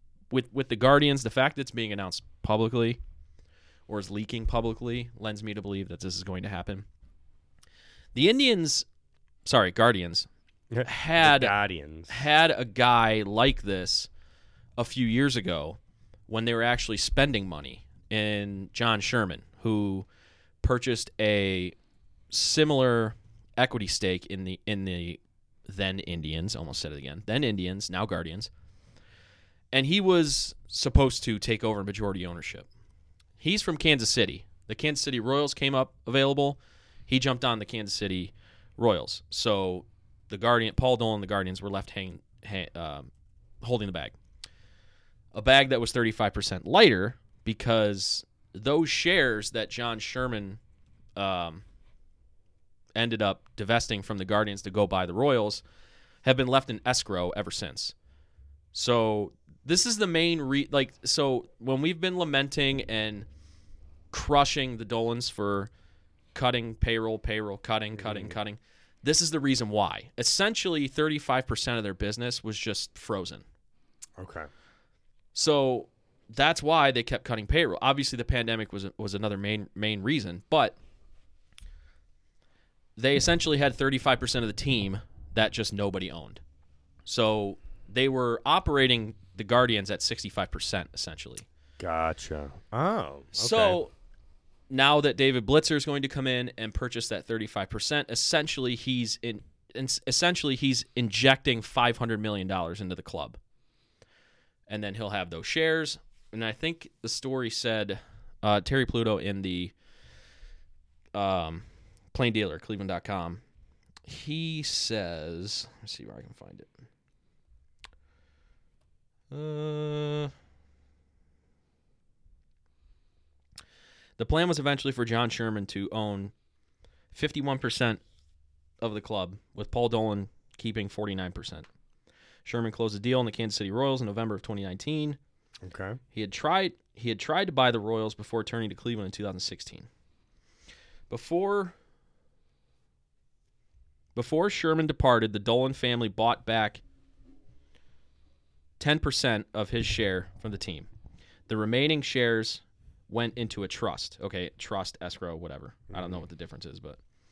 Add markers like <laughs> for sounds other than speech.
with with the Guardians, the fact that it's being announced publicly or is leaking publicly lends me to believe that this is going to happen. The Indians, sorry, <laughs> Guardians had Guardians. had a guy like this a few years ago when they were actually spending money in John Sherman, who purchased a similar equity stake in the in the then Indians, almost said it again, then Indians, now Guardians. And he was supposed to take over majority ownership. He's from Kansas City. The Kansas City Royals came up available. He jumped on the Kansas City Royals. So the Guardian, Paul Dolan, and the Guardians were left hang, hang, um, holding the bag. A bag that was 35% lighter because those shares that John Sherman um, ended up divesting from the Guardians to go buy the Royals have been left in escrow ever since. So this is the main re like so when we've been lamenting and crushing the Dolans for cutting payroll, payroll, cutting, cutting, cutting. This is the reason why. Essentially, 35% of their business was just frozen. Okay. So that's why they kept cutting payroll. Obviously, the pandemic was was another main main reason, but they essentially had 35% of the team that just nobody owned. So they were operating the Guardians at 65% essentially. Gotcha. Oh. okay. So now that David Blitzer is going to come in and purchase that 35%, essentially he's in, in essentially he's injecting 500 million dollars into the club. And then he'll have those shares. And I think the story said uh, Terry Pluto in the um, plain dealer cleveland.com he says let's see where I can find it. Uh The plan was eventually for John Sherman to own 51% of the club, with Paul Dolan keeping 49%. Sherman closed the deal on the Kansas City Royals in November of 2019. Okay. He had tried he had tried to buy the Royals before turning to Cleveland in 2016. Before before Sherman departed, the Dolan family bought back 10% of his share from the team. The remaining shares went into a trust. Okay, trust, escrow, whatever. I don't know what the difference is, but